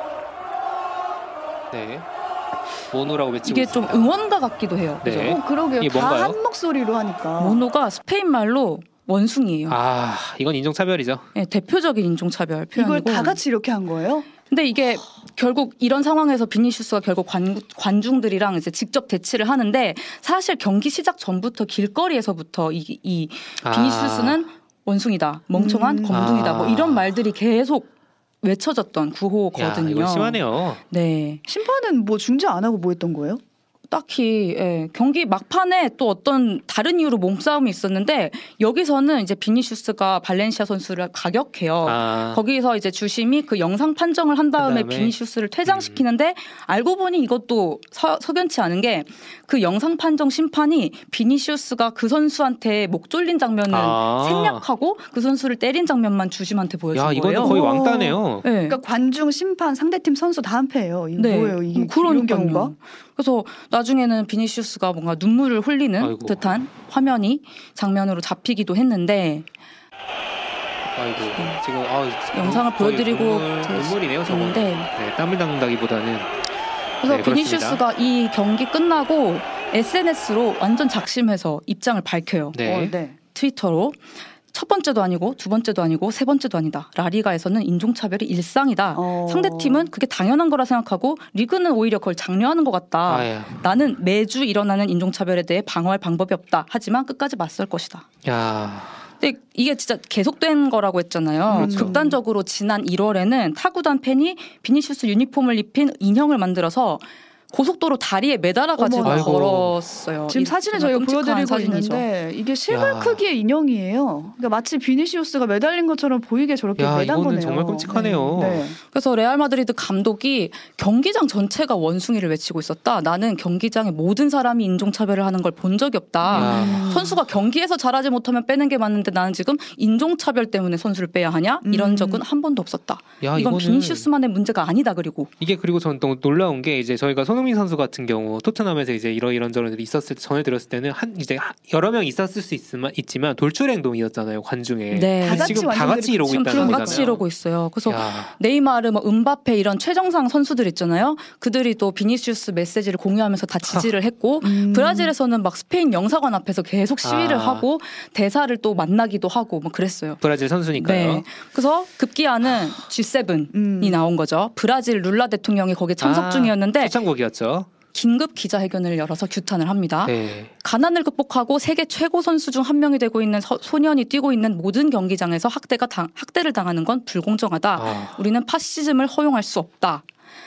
네. 모노라고 외치고 이게 좀 있습니다. 응원가 같기도 해요. 그죠? 아. 네. 어, 그러게요. 이게 다 뭔가요? 한 목소리로 하니까. 모노가 스페인 말로 원숭이에요. 아, 이건 인종차별이죠. 네, 대표적인 인종차별 표현이고. 이걸 다 같이 이렇게 한 거예요? 근데 이게 결국 이런 상황에서 비니슈스가 결국 관, 관중들이랑 이제 직접 대치를 하는데 사실 경기 시작 전부터 길거리에서부터 이, 이 아. 비니슈스는 원숭이다, 멍청한 음. 검둥이다, 뭐 이런 아. 말들이 계속 외쳐졌던 야, 구호거든요. 이건 심하네요. 네, 심판은 뭐 중재 안 하고 뭐 했던 거예요? 딱히 예, 경기 막판에 또 어떤 다른 이유로 몸싸움이 있었는데 여기서는 이제 비니슈스가 발렌시아 선수를 가격해요. 아. 거기서 이제 주심이 그 영상 판정을 한 다음에 그다음에- 음. 비니슈스를 퇴장시키는데 알고 보니 이것도 서, 석연치 않은 게 그 영상 판정 심판이 비니슈스가 그 선수한테 목 졸린 장면은 아. 생략하고 그 선수를 때린 장면만 주심한테 보여준 야, 이거는 거예요. 거의 오. 왕따네요. 네. 그러니까 관중, 심판, 상대팀 선수 다 한패예요. 이게 뭐예요? 이게 음, 그런 이런 네. 음, 경우가? 그래서 나중에는 비니시우스가 뭔가 눈물을 흘리는 아이고. 듯한 화면이 장면으로 잡히기도 했는데 아이고. 지금 아, 네. 영상을 거의 보여드리고 눈물, 눈물이네요, 저거. 네, 있는데 땀을 닦는다기보다는 그래서 네, 그렇습니다. 비니시우스가 이 경기 끝나고 SNS로 완전 작심해서 입장을 밝혀요. 네. 어, 네. 트위터로. 첫 번째도 아니고 두 번째도 아니고 세 번째도 아니다. 라리가에서는 인종차별이 일상이다. 어. 상대팀은 그게 당연한 거라 생각하고 리그는 오히려 그걸 장려하는 것 같다. 아, 야. 나는 매주 일어나는 인종차별에 대해 방어할 방법이 없다. 하지만 끝까지 맞설 것이다. 야. 근데 이게 진짜 계속된 거라고 했잖아요. 그렇죠. 극단적으로 지난 1월에는 타구단 팬이 비니시우스 유니폼을 입힌 인형을 만들어서 고속도로 다리에 매달아 가지고 어머나. 아이고. 걸었어요. 지금 이 사진을 정말 저희가 끔찍한 보여드리고 사진이죠. 있는데 이게 실물 야. 크기의 인형이에요. 그러니까 마치 비니시우스가 매달린 것처럼 보이게 그 저렇게 야, 매단 이거는 거네요. 정말 끔찍하네요. 네. 그래서 레알 마드리드 감독이 경기장 전체가 원숭이를 외치고 있었다. 나는 경기장의 모든 사람이 인종차별을 하는 걸 본 적이 없다. 야. 음. 선수가 경기에서 잘하지 못하면 빼는 게 맞는데 나는 지금 인종차별 때문에 선수를 빼야 하냐? 음. 아, 이런 적은 한 번도 없었다. 야, 이건 이거는- 비니시우스만의 문제가 아니다. 그리고 이게 그리고 저는 너무 놀라운 게 이제 저희가 손흥민 선수 같은 경우 토트넘에서 이제 이런 이런 저런 일이 있었을 때 전해드렸을 때는 한 이제 하- 여러 명 있었을 수 있지만 있지만 돌출 행동이었잖아요 관중에 네. 근데 다 그렇죠. 같이 지금 다 완전히 같이 이러고 지금 있다는 그런 다 거잖아요. 같이 이러고 있어요. 그래서 야, 네이마르, 뭐 은바페 이런 최정상 선수들 있잖아요. 그들이 또 비니시우스 메시지를 공유하면서 다 지지를 했고 음. 브라질에서는 막 스페인 영사관 앞에서 계속 시위를 아. 하고 대사를 또 만나기도 하고 뭐 그랬어요. 브라질 선수니까요. 네. 그래서 급기야는 G7이 음. 나온 거죠. 브라질 룰라 대통령이 거기에 참석 아, 중이었는데 초창국이었죠. 긴급 기자회견을 열어서 규탄을 합니다. 네. 가난을 극복하고 세계 최고 선수 중 한 명이 되고 있는 서- 소년이 뛰고 있는 모든 경기장에서 학대가 당, 학대를 당하는 건 불공정하다. 아, 우리는 파시즘을 허용할 수 없다.